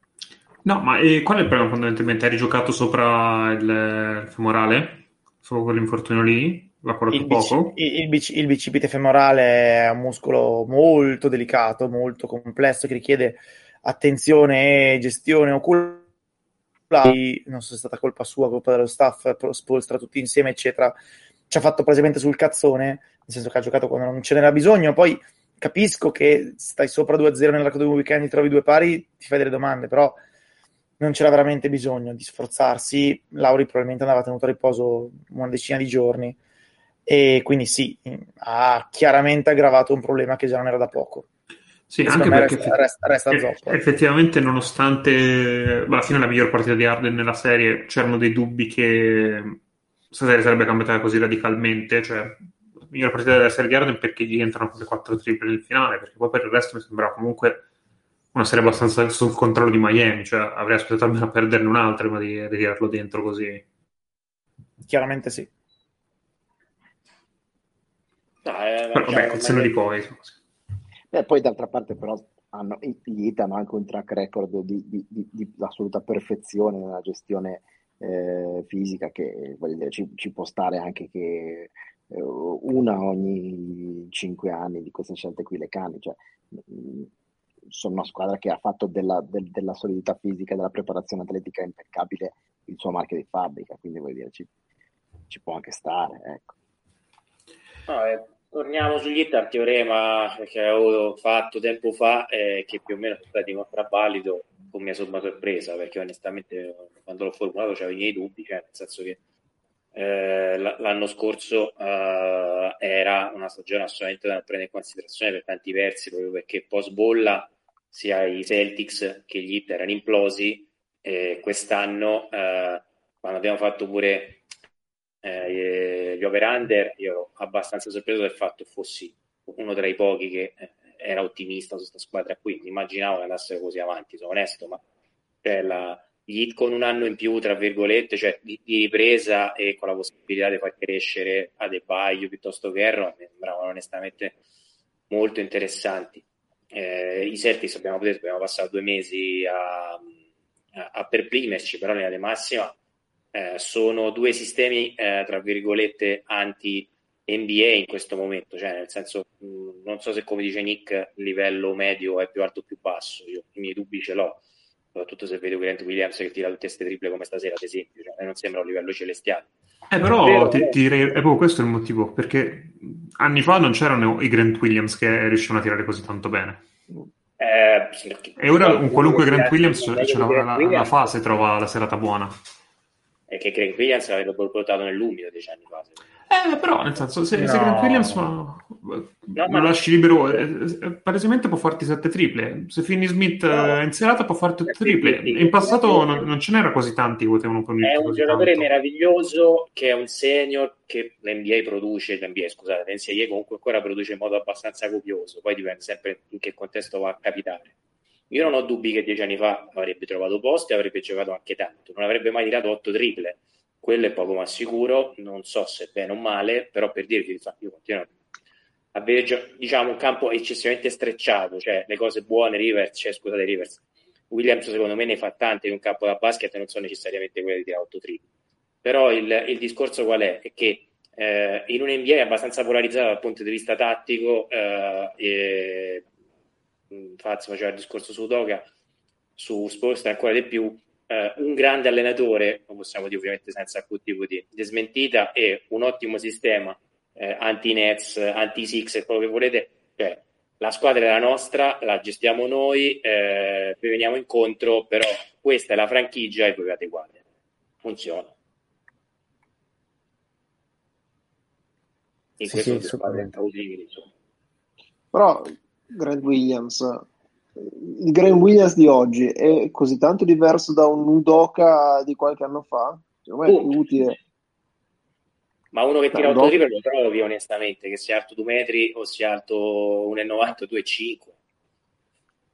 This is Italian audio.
No, ma e qual è il problema fondamentalmente? Hai rigiocato sopra il femorale? Solo quell'infortunio lì? L'ha curato poco? il, il, bic- il bicipite femorale è un muscolo molto delicato, molto complesso, che richiede attenzione e gestione oculare. Non so se è stata colpa sua, colpa dello staff, spolstra tutti insieme, eccetera. Ci ha fatto praticamente sul cazzone, nel senso che ha giocato quando non ce n'era bisogno. Poi capisco che stai sopra 2-0 nell'arco di un weekend, ti trovi due pari, ti fai delle domande, però non c'era veramente bisogno di sforzarsi. Lauri probabilmente andava tenuto a riposo una decina di giorni e quindi sì, ha chiaramente aggravato un problema che già non era da poco. Sì, anche perché resta, resta, resta eff- zoppo, effettivamente, nonostante alla fine la miglior partita di Arden nella serie, c'erano dei dubbi che questa serie sarebbe cambiata così radicalmente. Cioè, la miglior partita della serie di Arden perché gli entrano quelle quattro triple nel finale, perché poi per il resto mi sembrava comunque una serie abbastanza sul controllo di Miami, cioè avrei aspettato almeno a perderne un'altra prima di, di tirarlo dentro così. Chiaramente sì. No, eh, però, vabbè, col senno di poi. Beh, poi d'altra parte però hanno, gli Heat hanno anche un track record di, di, di, di assoluta perfezione nella gestione eh, fisica che dire, ci, ci, può stare anche che eh, una ogni cinque anni di queste scelte qui le cani. Cioè, sono una squadra che ha fatto della, del, della solidità fisica e della preparazione atletica impeccabile il suo marchio di fabbrica, quindi vuol dire ci, ci può anche stare. Ecco. No, eh, torniamo sugli hit al teorema che avevo fatto tempo fa e eh, che più o meno sono stati contravvalido con mia somma sorpresa perché onestamente quando l'ho formulato c'avevo i miei dubbi, cioè nel senso che eh, l'anno scorso eh, era una stagione assolutamente da prendere in considerazione per tanti versi, proprio perché post bolla sia i Celtics che gli Heat erano implosi e quest'anno eh, quando abbiamo fatto pure eh, gli over-under io ero abbastanza sorpreso del fatto che fossi uno tra i pochi che eh, era ottimista su questa squadra qui, immaginavo che andasse così avanti, sono onesto, ma cioè, la, gli hit con un anno in più, tra virgolette, cioè di, di ripresa e con la possibilità di far crescere Adebayo piuttosto che Erro, mi sembravano onestamente molto interessanti. Eh, I Celtics abbiamo, detto, abbiamo passato due mesi a, a, a perprimerci, però linea di massima eh, sono due sistemi, eh, tra virgolette, anti NBA in questo momento, cioè nel senso mh, non so se come dice Nick il livello medio è più alto o più basso, io i miei dubbi ce l'ho, soprattutto se vedo Grant Williams che tira tutte queste triple come stasera ad esempio, cioè, non sembra un livello celestiale. Eh, però ti, ti direi, è proprio questo il motivo, perché anni fa non c'erano i Grant Williams che riuscivano a tirare così tanto bene. Eh, e ora un qualunque Grant Williams c'è la, la, la, fase trova la serata buona. E che Grant Williams l'aveva portato nell'umido dieci anni fa. Eh, però, nel senso, se, no. se Grant Williams ma, no, lo ma... lasci libero, eh, eh, palesemente può farti sette triple. Se Finney Smith no. in serata può farti tutte triple. In passato non, non, ce n'era così tanti che potevano permettere. È un giocatore tanto. meraviglioso che è un senior che l'NBA produce, l'NBA scusate, l'NCAA comunque ancora produce in modo abbastanza copioso, poi dipende sempre in che contesto va a capitare. Io non ho dubbi che dieci anni fa avrebbe trovato posti e avrebbe giocato anche tanto, non avrebbe mai tirato otto triple quello è poco ma sicuro, non so se bene o male, però per dirvi, io continuo a vedere diciamo, un campo eccessivamente strecciato, cioè le cose buone, Rivers, cioè, scusate Rivers, Williams secondo me ne fa tante in un campo da basket e non sono necessariamente quelle di tirare 8 triple. Però il, il, discorso qual è? È che eh, in un NBA abbastanza polarizzato dal punto di vista tattico, eh, e, Fazio faceva il discorso su Doga, su Spurs ancora di più, eh, un grande allenatore, lo possiamo dire ovviamente senza alcun tipo di, di smentita, e un ottimo sistema eh, anti-Nets, anti-Six, quello che volete, cioè, la squadra è la nostra, la gestiamo noi, eh, vi veniamo incontro, però questa è la franchigia e voi adeguate. Funziona. In sì, questo sì, utili, Però Grant Williams il Graham Williams di oggi è così tanto diverso da un Udoka di qualche anno fa? Secondo me è più utile. Ma uno che tira 8 triple lo trovi onestamente, che sia alto 2 metri o sia alto 1,90 2,5.